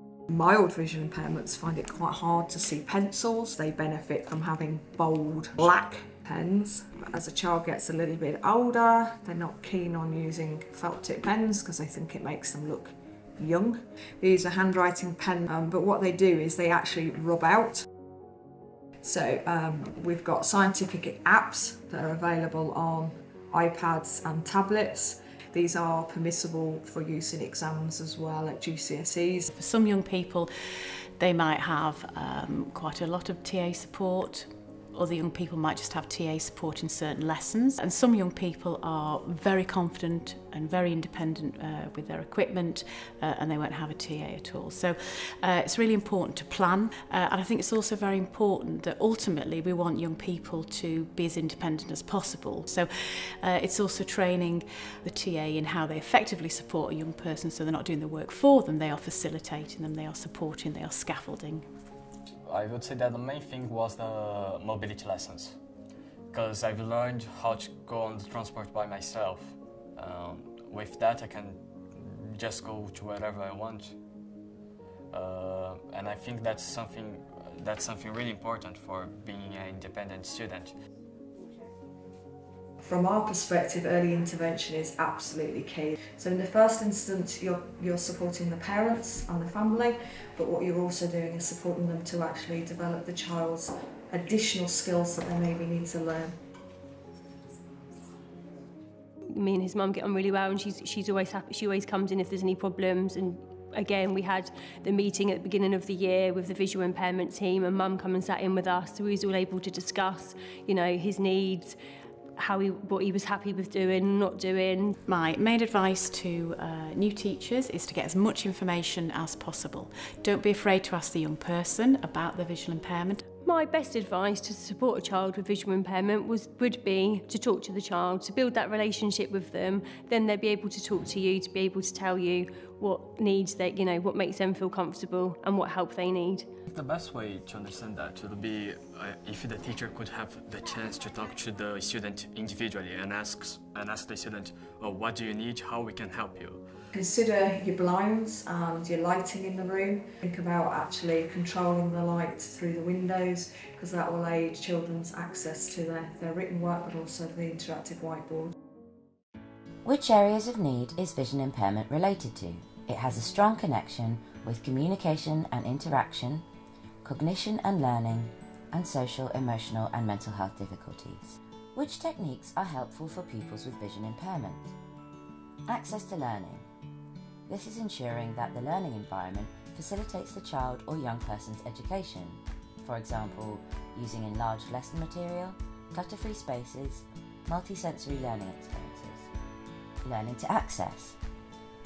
Mild vision impairments find it quite hard to see pencils. They benefit from having bold black pens. As a child gets a little bit older, they're not keen on using felt tip pens because they think it makes them look young. They use a handwriting pen, um, but what they do is they actually rub out. So um, we've got scientific apps that are available on iPads and tablets. These are permissible for use in exams as well at GCSEs. For some young people, they might have um, quite a lot of TA support Other young people might just have TA support in certain lessons. And some young people are very confident and very independent uh, with their equipment uh, and they won't have a TA at all. So uh, it's really important to plan. Uh, and I think it's also very important that ultimately we want young people to be as independent as possible. So uh, it's also training the TA in how they effectively support a young person so they're not doing the work for them, they are facilitating them, they are supporting, they are scaffolding. I would say that the main thing was the mobility lessons because I've learned how to go on the transport by myself. Um, with that, I can just go to wherever I want, uh, and I think that's something that's something really important for being an independent student. From our perspective, early intervention is absolutely key. So in the first instance, you're, you're supporting the parents and the family, but what you're also doing is supporting them to actually develop the child's additional skills that they maybe need to learn. Me and his mum get on really well, and she's she's always happy. She always comes in if there's any problems, and again, we had the meeting at the beginning of the year with the visual impairment team, and Mum come and sat in with us, so we was all able to discuss, you know, his needs, how he, what he was happy with doing, not doing. My main advice to uh, new teachers is to get as much information as possible. Don't be afraid to ask the young person about their visual impairment. My best advice to support a child with visual impairment was would be to talk to the child, to build that relationship with them. Then they'll be able to talk to you, to be able to tell you what needs they, you know, what makes them feel comfortable and what help they need. The best way to understand that would be uh, if the teacher could have the chance to talk to the student individually and asks and ask the student, oh, what do you need? How we can help you. Consider your blinds and your lighting in the room. Think about actually controlling the light through the windows because that will aid children's access to their, their written work but also the interactive whiteboard. Which areas of need is vision impairment related to? It has a strong connection with communication and interaction, cognition and learning, and social, emotional, and mental health difficulties. Which techniques are helpful for pupils with vision impairment? Access to learning. This is ensuring that the learning environment facilitates the child or young person's education, for example, using enlarged lesson material, clutter-free spaces, multisensory learning experiences. Learning to access.